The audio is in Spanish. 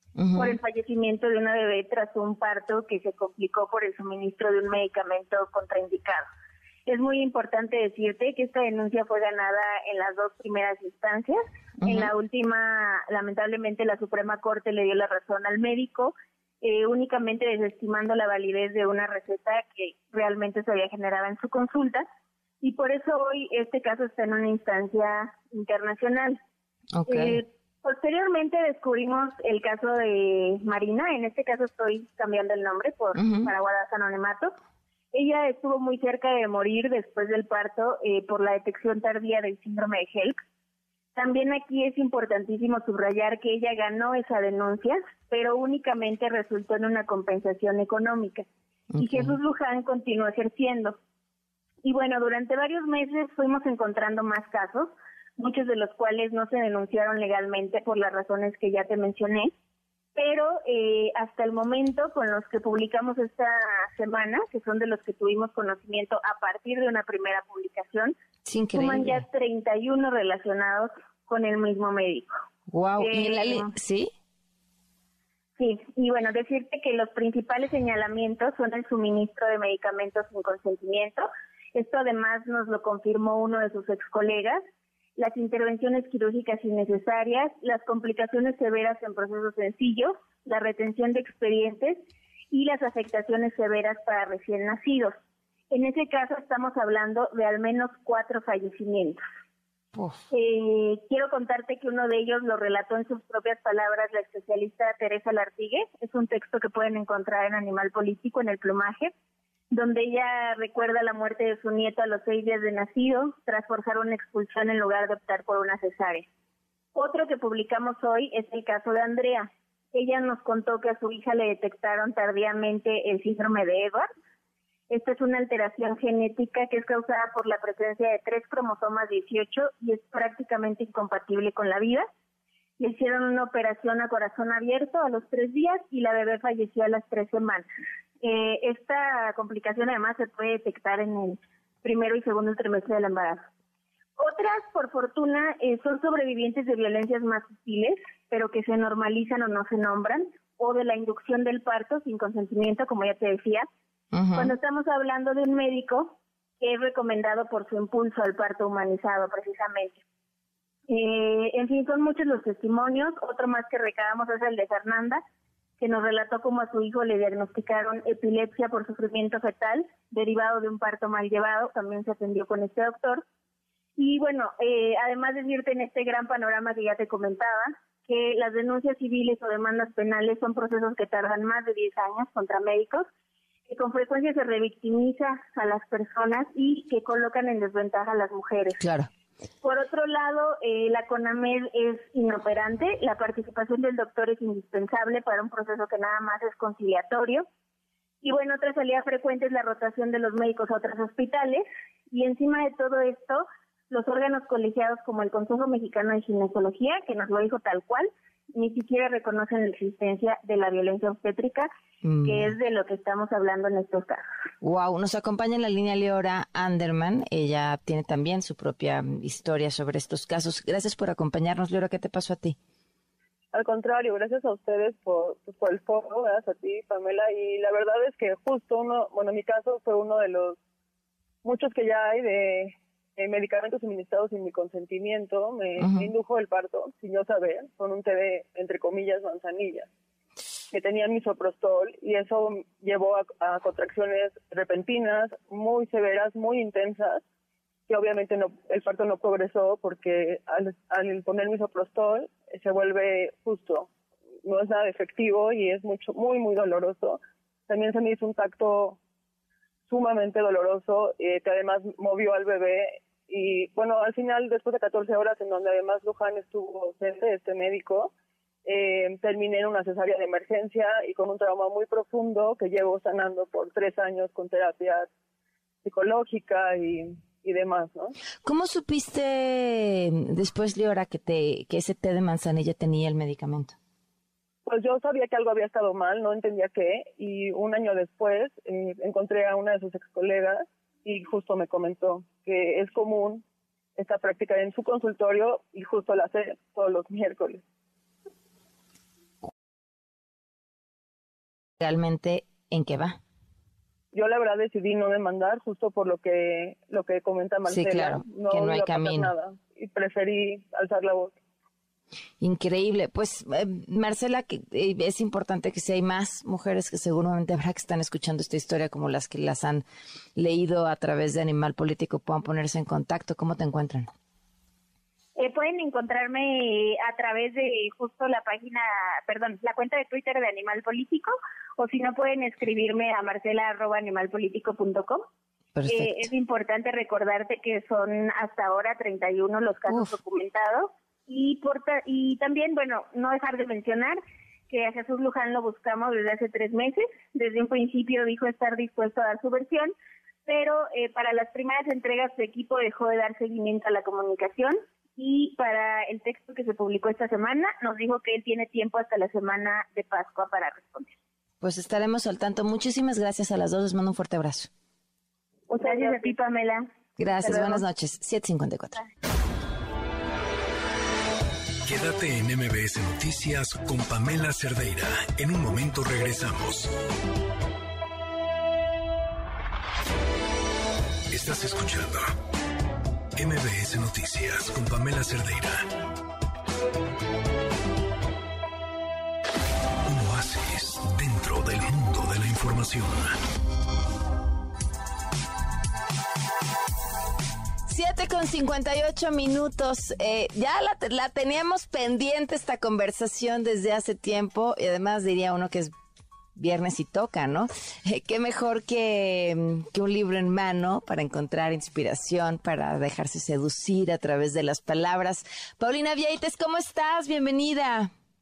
por el fallecimiento de una bebé tras un parto que se complicó por el suministro de un medicamento contraindicado. Es muy importante decirte que esta denuncia fue ganada en las dos primeras instancias. En la última, lamentablemente, la Suprema Corte le dio la razón al médico eh, únicamente desestimando la validez de una receta que realmente se había generado en su consulta y por eso hoy este caso está en una instancia internacional. Eh, posteriormente descubrimos el caso de Marina, en este caso estoy cambiando el nombre por para guardar anonimato. Ella estuvo muy cerca de morir después del parto eh, por la detección tardía del síndrome de HELP. También aquí es importantísimo subrayar que ella ganó esa denuncia, pero únicamente resultó en una compensación económica. Y Jesús Luján continuó ejerciendo. Y bueno, durante varios meses fuimos encontrando más casos, muchos de los cuales no se denunciaron legalmente por las razones que ya te mencioné, pero eh, hasta el momento con los que publicamos esta semana, que son de los que tuvimos conocimiento a partir de una primera publicación, suman ya 31 relacionados con el mismo médico. Wow, ¿y la eh, sí? Sí, y bueno, decirte que los principales señalamientos son el suministro de medicamentos sin consentimiento. Esto además nos lo confirmó uno de sus ex colegas, las intervenciones quirúrgicas innecesarias, las complicaciones severas en procesos sencillos, la retención de expedientes y las afectaciones severas para recién nacidos. En ese caso estamos hablando de al menos cuatro fallecimientos. Eh, quiero contarte que uno de ellos lo relató en sus propias palabras la especialista Teresa Lartigue. Es un texto que pueden encontrar en Animal Político, en el plumaje donde ella recuerda la muerte de su nieto a los seis días de nacido tras forzar una expulsión en lugar de optar por una cesárea. Otro que publicamos hoy es el caso de Andrea. Ella nos contó que a su hija le detectaron tardíamente el síndrome de Edwards. Esta es una alteración genética que es causada por la presencia de tres cromosomas 18 y es prácticamente incompatible con la vida. Le hicieron una operación a corazón abierto a los tres días y la bebé falleció a las tres semanas. Eh, esta complicación además se puede detectar en el primero y segundo trimestre del embarazo. Otras, por fortuna, eh, son sobrevivientes de violencias más sutiles, pero que se normalizan o no se nombran, o de la inducción del parto sin consentimiento, como ya te decía. Cuando estamos hablando de un médico que es recomendado por su impulso al parto humanizado, precisamente. Eh, en fin, son muchos los testimonios. Otro más que recabamos es el de Fernanda, que nos relató cómo a su hijo le diagnosticaron epilepsia por sufrimiento fetal derivado de un parto mal llevado. También se atendió con este doctor. Y bueno, eh, además de decirte en este gran panorama que ya te comentaba, que las denuncias civiles o demandas penales son procesos que tardan más de 10 años contra médicos, que con frecuencia se revictimiza a las personas y que colocan en desventaja a las mujeres. Claro. Por otro lado, eh, la CONAMED es inoperante. La participación del doctor es indispensable para un proceso que nada más es conciliatorio. Y bueno, otra salida frecuente es la rotación de los médicos a otros hospitales. Y encima de todo esto, los órganos colegiados como el Consejo Mexicano de Ginecología, que nos lo dijo tal cual, ni siquiera reconocen la existencia de la violencia obstétrica, que mm. es de lo que estamos hablando en estos casos. Wow, nos acompaña en la línea Leora Anderman. Ella tiene también su propia historia sobre estos casos. Gracias por acompañarnos, Leora. ¿Qué te pasó a ti? Al contrario, gracias a ustedes por, por el foro, gracias a ti, Pamela. Y la verdad es que justo uno, bueno, en mi caso fue uno de los muchos que ya hay de eh, medicamentos suministrados sin mi consentimiento, me, indujo el parto sin yo saber, con un té de, entre comillas, manzanilla, que tenía misoprostol y eso llevó a, contracciones repentinas, muy severas, muy intensas, que obviamente no, el parto no progresó porque al, al poner misoprostol eh, se vuelve justo, no es nada efectivo y es mucho, muy, muy doloroso. También se me hizo un tacto sumamente doloroso, eh, que además movió al bebé y bueno, al final, después de 14 horas, en donde además Luján estuvo ausente, este médico, eh, terminé en una cesárea de emergencia y con un trauma muy profundo que llevo sanando por tres años con terapia psicológica y, y demás, ¿no? ¿Cómo supiste después, Leora, que, te, que ese té de manzanilla tenía el medicamento? Pues yo sabía que algo había estado mal, no entendía qué, y un año después eh, encontré a una de sus ex colegas y justo me comentó que es común esta práctica en su consultorio y justo la hace todos los miércoles. ¿Realmente en qué va? Yo la verdad decidí no demandar justo por lo que lo que comenta Marcela. Sí, claro, no que no hay camino. Nada, y preferí alzar la voz. Increíble. Pues, eh, Marcela, que, eh, es importante que si hay más mujeres que seguramente habrá que están escuchando esta historia, como las que las han leído a través de Animal Político, puedan ponerse en contacto. ¿Cómo te encuentran? Eh, pueden encontrarme a través de justo la página, perdón, la cuenta de Twitter de Animal Político, o si no pueden escribirme a marcela.animalpolitico.com. Eh, es importante recordarte que son hasta ahora 31 los casos documentados y, por y también, bueno, no dejar de mencionar que a Jesús Luján lo buscamos desde hace tres meses. Desde un principio dijo estar dispuesto a dar su versión, pero eh, para las primeras entregas su equipo dejó de dar seguimiento a la comunicación y para el texto que se publicó esta semana nos dijo que él tiene tiempo hasta la semana de Pascua para responder. Pues estaremos al tanto. Muchísimas gracias a las dos. Les mando un fuerte abrazo. Muchas gracias a ti, Pamela. Gracias. Buenas noches. 754. Quédate en MBS Noticias con Pamela Cerdeira. En un momento regresamos. Estás escuchando MBS Noticias con Pamela Cerdeira. Un oasis dentro del mundo de la información. 7 con 58 minutos. Eh, ya la, la teníamos pendiente esta conversación desde hace tiempo y además diría uno que es viernes y toca, ¿no? Eh, qué mejor que, mm, que, un libro en mano para encontrar inspiración, para dejarse seducir a través de las palabras. Paulina Vieites, ¿cómo estás? Bienvenida.